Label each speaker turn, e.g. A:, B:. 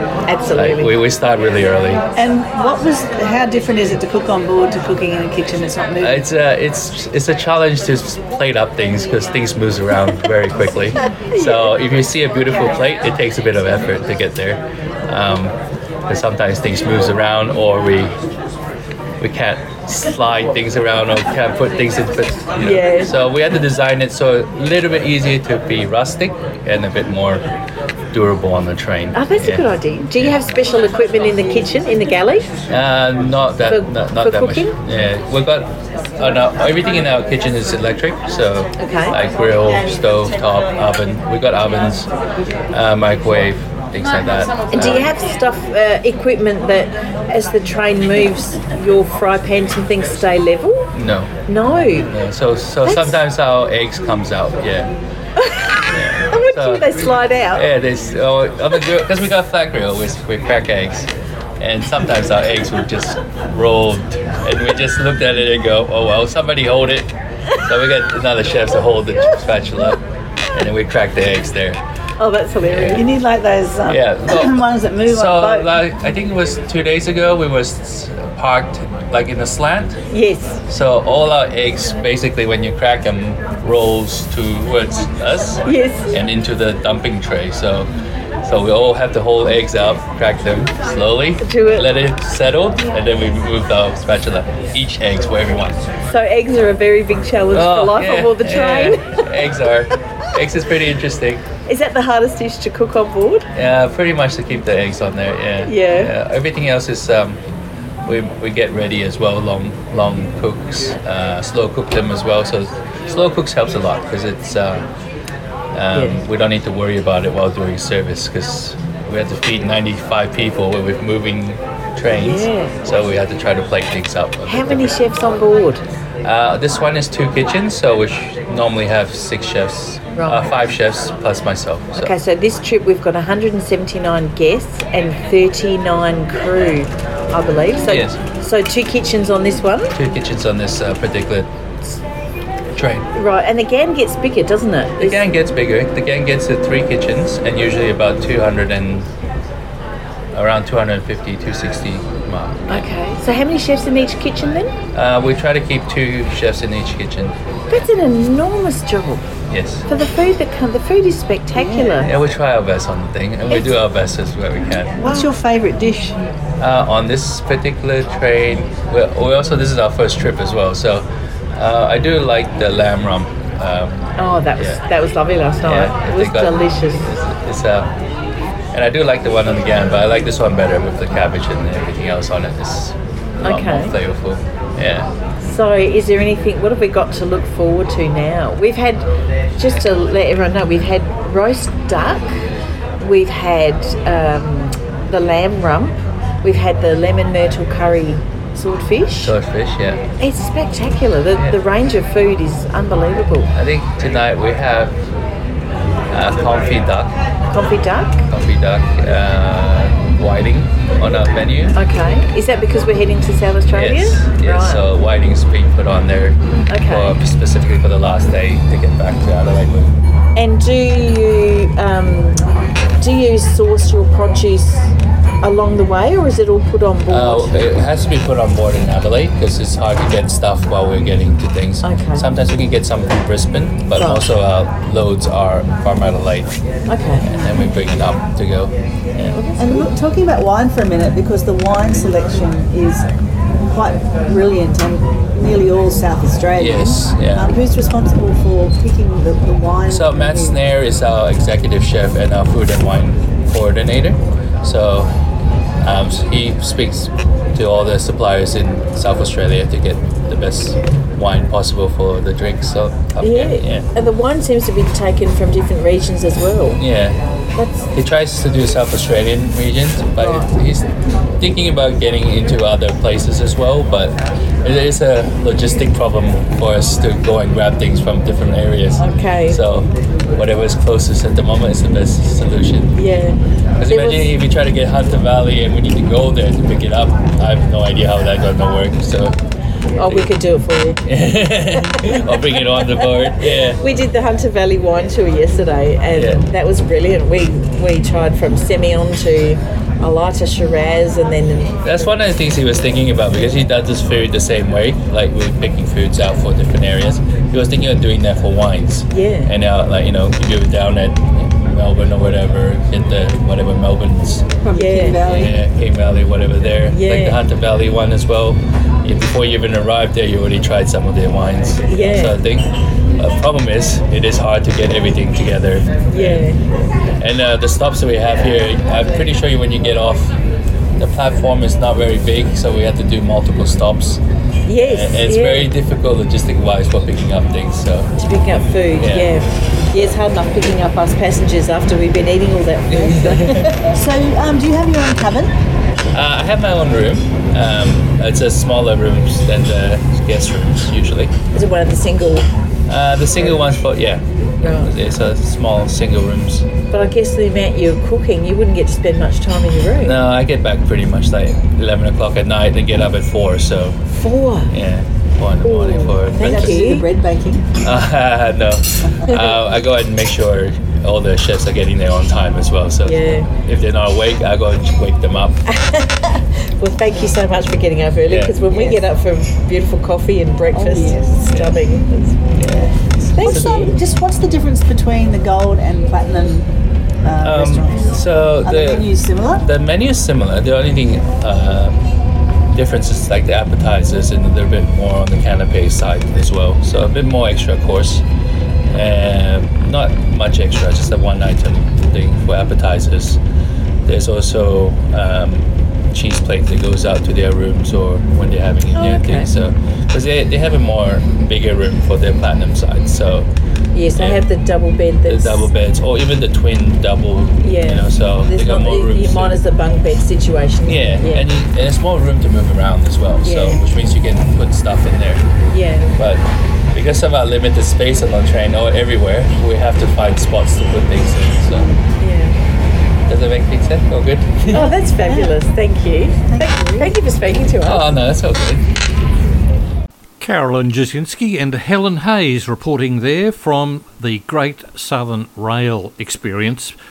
A: Absolutely.
B: Like we, we start really early.
C: And what was how different is it to cook on board to cooking in the kitchen? It's not moving.
B: It's a it's it's a challenge to s- plate up things because things moves around very quickly. So if you see a beautiful plate, it takes a bit of effort to get there. Um, 'cause sometimes things moves around, or we we can't slide things around, or can't put things in. But, you know.
A: Yeah.
B: So we had to design it so a little bit easier to be rustic and a bit more durable on the train.
A: Oh, that's
B: Yeah.
A: a good idea. Do you have special equipment in the kitchen, in the galley?
B: Uh, not that,
A: For-
B: not, not
A: for
B: that
A: cooking?
B: much. Yeah, we've got uh, no, everything in our kitchen is electric, so
A: Okay.
B: like grill, stove, top, oven. We got ovens, uh, microwave, things like that.
A: And do
B: Uh,
A: you have stuff, uh, equipment that as the train moves, your fry pans and things stay level?
B: Uh, no.
A: No.
B: Yeah, so so
A: That's-
B: sometimes our eggs comes out. Yeah.
A: And what
B: So-
A: do they slide out?
B: Yeah, there's oh, on the grill because we got flat grill with with crack eggs, and sometimes our eggs would just rolled, and we just looked at it and go, oh well, somebody hold it. So we got another chef to hold the spatula, and then we crack the eggs there.
A: Oh, that's hilarious.
C: You need like those um,
B: Yeah, well,
C: ones that move
B: So
C: on a boat.
B: like I think it was two days ago we was parked like in a slant.
A: Yes.
B: So all our eggs basically when you crack them rolls towards us
A: Yes.
B: and into the dumping tray. So, so we all have to hold eggs up, crack them slowly,
A: Do it.
B: let it settle, and then we move our spatula. Each eggs for everyone.
A: So eggs are a very big challenge for
B: Oh,
A: life on board the train.
B: eggs are. Eggs is pretty interesting.
A: Is that the hardest dish to cook on board?
B: Yeah, Uh, pretty much to keep the eggs on there. Yeah.
A: Yeah.
B: everything else is um, we, we get ready as well. Long long cooks, uh, slow cook them as well. So slow cooks helps a lot because it's uh, um, we don't need to worry about it while doing service because we have to feed 95 people when we're moving trains.
A: Yeah.
B: So we have to try to plate things up. a bit
A: How many chefs on board?
B: uh, this one is two kitchens, so we sh- normally have six chefs, uh,
A: Right.
B: five chefs plus myself. So.
A: Okay, so this trip we've got 179 guests and 39 crew, I believe. So,
B: Yes.
A: so two kitchens on this one,
B: Two kitchens on this uh, particular train.
A: right? And the gang gets bigger, doesn't it?
B: The gang gets bigger. The gang gets to three kitchens and usually about 200 and around 250, 260 mark.
A: Okay. So how many chefs in each kitchen then?
B: Uh, we try to keep two chefs in each kitchen.
A: That's an enormous job.
B: Yes.
A: For the food that comes, the food is spectacular.
B: Yeah, we try our best on the thing, and we do our best as where we can.
C: What's your favourite dish?
B: uh, on this particular train. We, we also this is our first trip as well, so uh, I do like the lamb rum. Um,
A: Oh, that was
B: Yeah.
A: that was lovely last night. Oh,
B: I
A: it was
B: think I-
A: delicious.
B: It's, it's uh, and I do like the one on the gan, but I like this one better with the cabbage and everything else on it. It's a lot more
A: Okay.
B: flavorful. Yeah.
A: So, is there anything? What have we got to look forward to now? We've had, just to let everyone know, we've had roast duck, we've had um, the lamb rump, we've had the lemon myrtle curry swordfish.
B: Swordfish, yeah.
A: It's spectacular. The, the range of food is unbelievable.
B: I think tonight we have uh, confit duck,
A: Coffee duck.
B: confit duck, uh, whiting on our menu.
A: Okay. Is that because we're heading to South Australia?
B: Yes, yes.
A: Right.
B: So whiting's being put on there
A: Okay.
B: for, specifically for the last day to get back to Adelaide.
A: And do you um, do you source your produce along the way, or is it all put on board?
B: Uh, it has to be put on board in Adelaide because it's hard to get stuff while we're getting to things.
A: Okay.
B: Sometimes we can get some from Brisbane, but
A: Right.
B: also our loads are from Adelaide,
A: okay.
B: and then we bring it up to go. Yeah.
C: And look, talking about wine for a minute, because the wine selection is quite brilliant on nearly all South Australia.
B: Yes, yeah.
C: Um, who's responsible for picking the, the wine?
B: So Matt Snare is our executive chef and our food and wine coordinator. So um, he speaks to all the suppliers in South Australia to get the best wine possible for the drinks. So up
A: Yeah.
B: there, yeah,
A: and the wine seems to be taken from different regions as well.
B: yeah.
A: That's
B: He tries to do South Australian regions, but
A: Oh.
B: he's thinking about getting into other places as well. But it is a logistic problem for us to go and grab things from different areas.
A: Okay.
B: So whatever is closest at the moment is the best solution.
A: yeah.
B: Because
A: There was-
B: imagine if you try to get Hunter Valley and we need to go there to pick it up. I have no idea how that's gonna work. So,
A: oh, we could do it for you.
B: I'll bring it on the board. Yeah.
A: We did the Hunter Valley wine tour yesterday, and
B: Yeah.
A: that was brilliant. We we tried from Semillon to Alata Shiraz, and then
B: That's one of the things he was thinking about because he does his food the same way, like we're picking foods out for different areas. He was thinking of doing that for wines.
A: Yeah.
B: And now, like you know, if you're down at Melbourne or whatever, get the whatever Melbourne's
C: from the King
A: Oh, Yeah.
C: Valley.
B: Yeah, King Valley, whatever there.
A: Yeah.
B: Like the Hunter Valley one as well. before you even arrived there, you already tried some of their wines. you know,
A: Yeah.
B: sort of thing. Uh, problem is, it is hard to get everything together.
A: Yeah.
B: And uh, the stops that we have here, I'm pretty sure when you get off, the platform is not very big, so we have to do multiple stops.
A: Yes.
B: And it's
A: yeah.
B: very difficult logistic wise for picking up things. So
A: to picking up food.
B: Yeah.
A: Yeah. yeah. it's hard enough picking up us passengers after we've been eating all that food.
C: So, um, do you have your own cabin?
B: uh, I have my own room. Um, it's a smaller rooms than the guest rooms usually.
A: Is it one of the single? uh,
B: Uh, the single ones, but yeah,
A: Right.
B: it's a small single rooms.
A: But I guess the amount you're cooking, you wouldn't get to spend much time in your room.
B: No, I get back pretty much like 11 o'clock at night and get up at 4, so
A: Four.
B: yeah, 4 in the morning for
A: thank
B: breakfast.
A: you.
C: The bread baking.
B: Uh, no, uh, I go ahead and make sure all the chefs are getting there on time as well. So
A: Yeah.
B: if they're not awake, I go and wake them up.
A: Well, thank you so much for getting up early
B: Yeah.
A: because when we get up for beautiful coffee and breakfast,
C: yes.
A: it's stunning. It's-
C: What's
A: Thanks.
C: the, just what's the difference between the gold and platinum uh,
B: Um,
C: restaurants?
B: so
C: Are the menus similar?
B: The menu is similar. The only thing uh, difference is like the appetizers and they're a bit more on the canapé side as well. So a bit more extra course. Um, not much extra, just a one item thing for appetizers. There's also um, cheese plate that goes out to their rooms or when they're having a
A: Oh,
B: new
A: okay.
B: thing. So because they, they have a more bigger room for their platinum side. So
A: Yes, they
B: Yeah.
A: have the double bed.
B: the
A: That's,
B: double beds or even the twin double.
A: Yeah.
B: You know, so
A: There's
B: they got
A: not,
B: more
A: you-
B: rooms.
A: you
B: to-
A: minus the bunk bed situation.
B: yeah,
A: Yeah.
B: And, you, and it's more room to move around as well. So
A: Yeah.
B: which means you can put stuff in there.
A: yeah.
B: But because of our limited space on the train or everywhere, we have to find spots to put things in. So
A: yeah.
B: does that make things sense? All good.
A: Oh, that's fabulous. Thank you. Thank, thank you for speaking to us.
B: Oh no, that's all good.
D: Carolyn Jasinski and Helen Hayes reporting there from the Great Southern Rail Experience,